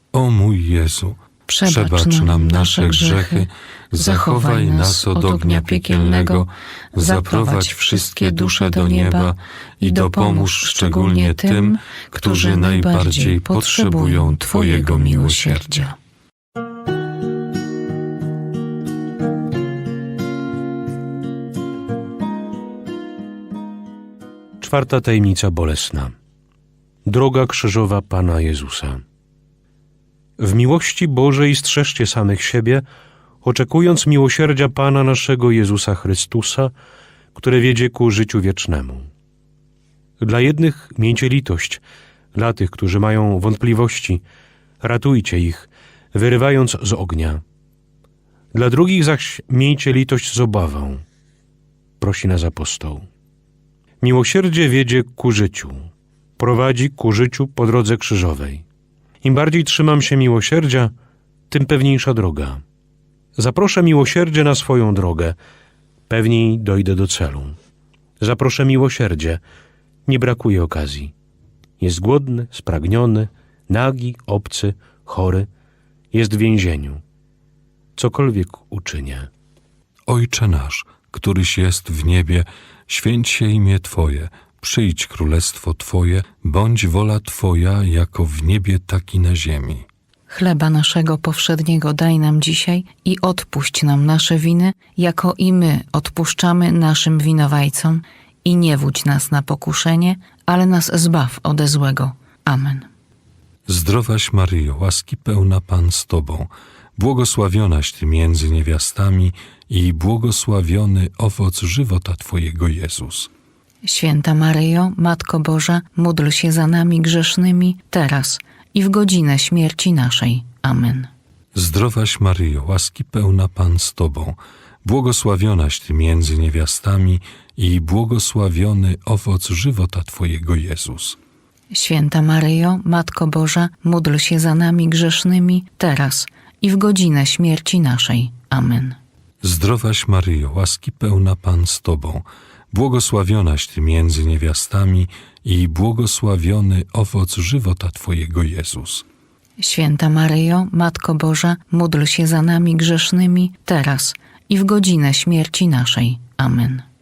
O mój Jezu, przebacz nam nasze grzechy, zachowaj nas od ognia piekielnego, zaprowadź wszystkie dusze do nieba i dopomóż szczególnie tym, którzy najbardziej potrzebują Twojego miłosierdzia. Czwarta tajemnica bolesna. Droga krzyżowa Pana Jezusa. W miłości Bożej strzeżcie samych siebie, oczekując miłosierdzia Pana naszego Jezusa Chrystusa, które wiedzie ku życiu wiecznemu. Dla jednych miejcie litość, dla tych, którzy mają wątpliwości, ratujcie ich, wyrywając z ognia. Dla drugich zaś miejcie litość z obawą, prosi nas apostoł. Miłosierdzie wiedzie ku życiu, prowadzi ku życiu po drodze krzyżowej. Im bardziej trzymam się miłosierdzia, tym pewniejsza droga. Zaproszę miłosierdzie na swoją drogę, pewniej dojdę do celu. Zaproszę miłosierdzie, nie brakuje okazji. Jest głodny, spragniony, nagi, obcy, chory, jest w więzieniu. Cokolwiek uczynię. Ojcze nasz, któryś jest w niebie, święć się imię Twoje, przyjdź królestwo Twoje, bądź wola Twoja jako w niebie, tak i na ziemi. Chleba naszego powszedniego daj nam dzisiaj i odpuść nam nasze winy, jako i my odpuszczamy naszym winowajcom. I nie wódź nas na pokuszenie, ale nas zbaw ode złego. Amen. Zdrowaś Maryjo, łaski pełna Pan z Tobą, błogosławionaś Ty między niewiastami i błogosławiony owoc żywota Twojego Jezus. Święta Maryjo, Matko Boża, módl się za nami grzesznymi, teraz i w godzinę śmierci naszej. Amen. Zdrowaś Maryjo, łaski pełna Pan z Tobą, błogosławionaś Ty między niewiastami i błogosławiony owoc żywota Twojego Jezus. Święta Maryjo, Matko Boża, módl się za nami grzesznymi, teraz i w godzinę śmierci naszej. Amen. Zdrowaś Maryjo, łaski pełna Pan z Tobą, Błogosławionaś Ty między niewiastami i błogosławiony owoc żywota Twojego Jezus. Święta Maryjo, Matko Boża, módl się za nami grzesznymi, teraz i w godzinę śmierci naszej. Amen.